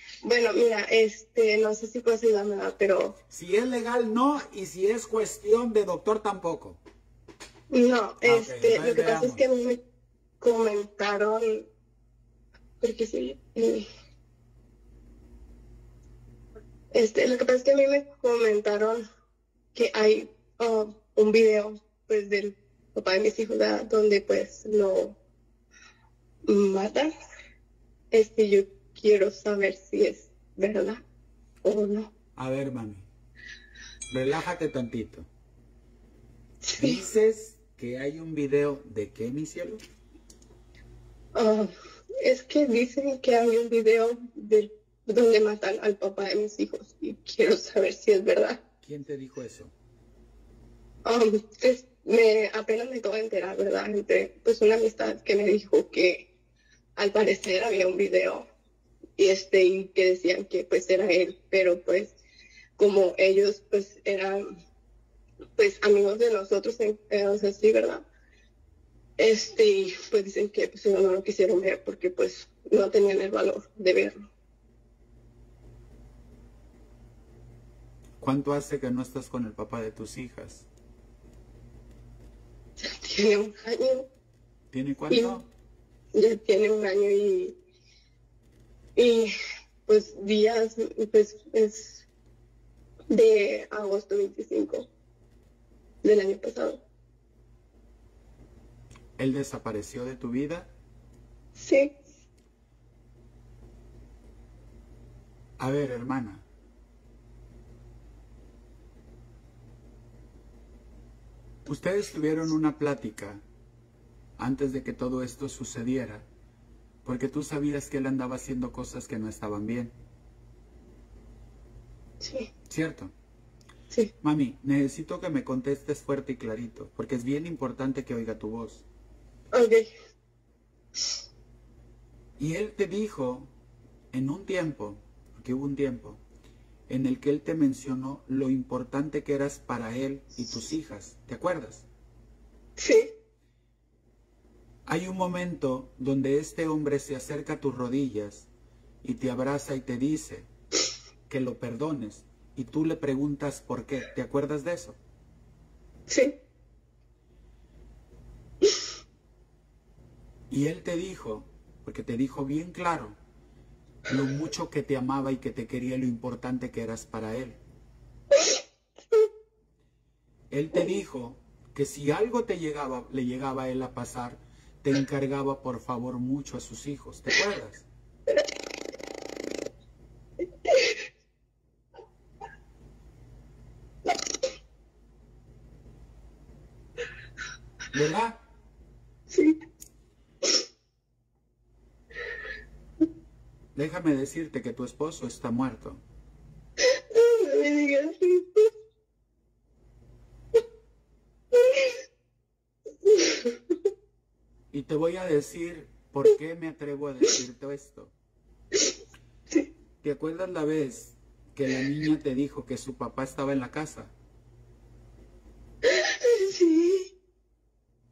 bueno, mira, este, no sé si puedes ayudarme, pero Si es legal, no. Y si es cuestión de doctor, tampoco. no, este, entonces lo que pasa es que a mí me comentaron, porque sí, este, lo que pasa es que a mí me comentaron que hay uh, un video, pues, del papá de mis hijos, ¿verdad? donde, pues, lo matan. Este, yo quiero saber si es verdad o no. A ver, mami. Relájate tantito. Sí. Dices que hay un video de qué, mi cielo? Ah, es que dicen que hay un video de donde matan al papá de mis hijos y quiero saber si es verdad. ¿Quién te dijo eso? Um, es- me apenas me acabo de enterar, ¿verdad? Entre pues una amistad que me dijo que al parecer había un video y este y que decían que pues era él, pero pues como ellos pues eran pues amigos de nosotros, en- eh, o sea, sí, ¿verdad? Este, y, pues dicen que pues ellos no lo quisieron ver porque pues no tenían el valor de verlo. ¿Cuánto hace que no estás con el papá de tus hijas? Ya tiene un año, ¿Tiene cuánto? ya tiene un año y, y pues días, pues es de agosto 25 del año pasado. ¿Él desapareció de tu vida? Sí, A ver, hermana. Ustedes tuvieron una plática antes de que todo esto sucediera, porque tú sabías que él andaba haciendo cosas que no estaban bien, sí, ¿cierto? sí. Mami, necesito que me contestes fuerte y clarito, porque es bien importante que oiga tu voz. Ok, Y él te dijo en un tiempo, porque hubo un tiempo, en el que él te mencionó lo importante que eras para él y tus hijas. ¿Te acuerdas? sí, Hay un momento donde este hombre se acerca a tus rodillas y te abraza y te dice que lo perdones. Y tú le preguntas por qué. ¿Te acuerdas de eso? sí, Y él te dijo, porque te dijo bien claro, lo mucho que te amaba y que te quería y lo importante que eras para él. Él te dijo que si algo te llegaba, le llegaba a él a pasar, te encargaba por favor mucho a sus hijos. ¿Te acuerdas? ¿Verdad? sí. Déjame decirte que tu esposo está muerto. No me digas Y te voy a decir por qué me atrevo a decirte esto. ¿Te acuerdas la vez que la niña te dijo que su papá estaba en la casa? Sí.